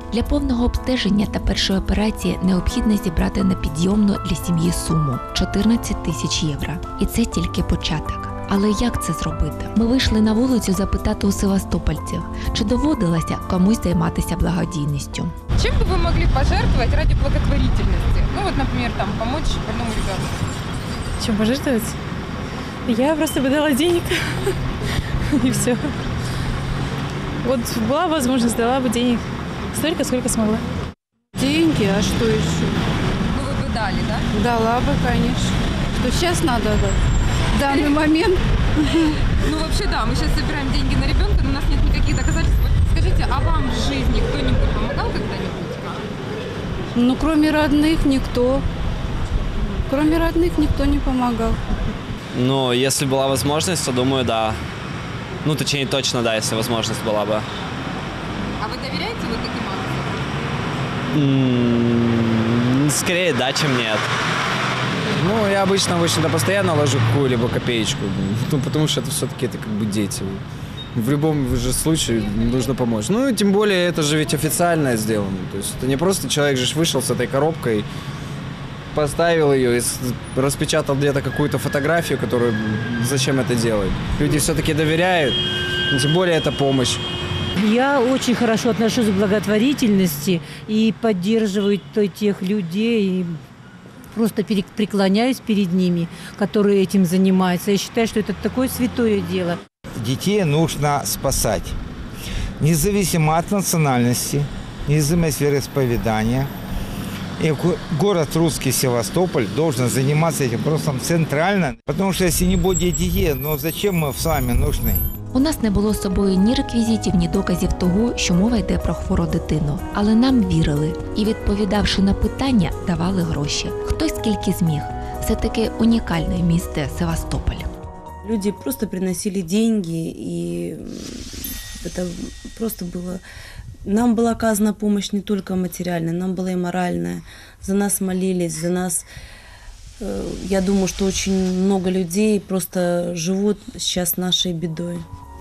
Для повного обстеження та першої операції необхідно зібрати на підйомну для сім'ї суму 14 тисяч євро. І це тільки початок. Але як це зробити? Ми вийшли на вулицю запитати у Севастопольців, чи доводилося комусь займатися благодійністю. Чим би ви могли пожертвувати ради благотворительності? Ну от, наприклад, там допомогти больному ребенку. Чим пожертвувати? Я просто би дала денег. і все. От була возможность, дала б денег. Столько, скільки смогла. Деньги, а що еще? Ну, Ви б дали, да? Дала бы, конечно. Что зараз треба. дать? В данный момент. Ну вообще да, мы сейчас собираем деньги на ребенка, но у нас нет никаких доказательств. Скажите, а вам в жизни кто-нибудь помогал когда-нибудь? Ну, кроме родных, никто. Кроме родных, никто не помогал. Ну, если была возможность, то думаю, да. Ну, точнее, точно, да, если возможность была бы. А вы доверяете вот таким акциям? Скорее да, чем нет. Ну, я обычно, в общем-то, постоянно ложу какую-либо копеечку. Ну, потому что это все-таки это как бы дети. В любом же случае нужно помочь. Ну, и тем более, это же ведь официально сделано. То есть это не просто человек же вышел с этой коробкой, поставил ее и распечатал где-то какую-то фотографию, которую зачем это делать. Люди все-таки доверяют, тем более это помощь. Я очень хорошо отношусь к благотворительности и поддерживаю то- тех людей, просто преклоняюсь перед ними, которые этим занимаются. Я считаю, что это такое святое дело. Детей нужно спасать. Независимо от национальности, независимо от вероисповедания. И го- город русский Севастополь должен заниматься этим просто центрально. Потому что если не будет детей, ну зачем мы с вами нужны? У нас не було з собою ні реквізитів, ні доказів того, що мова йде про хвору дитину. Але нам вірили і, відповідавши на питання, давали гроші. Хтось скільки зміг. Все таки унікальне місце Севастополь. Люди просто приносили деньги, і это просто було. Нам була оказана помощь не только материальная, нам була і моральная. За нас молились, за нас... Э, я думаю, що очень много людей просто живуть зараз нашою бідою.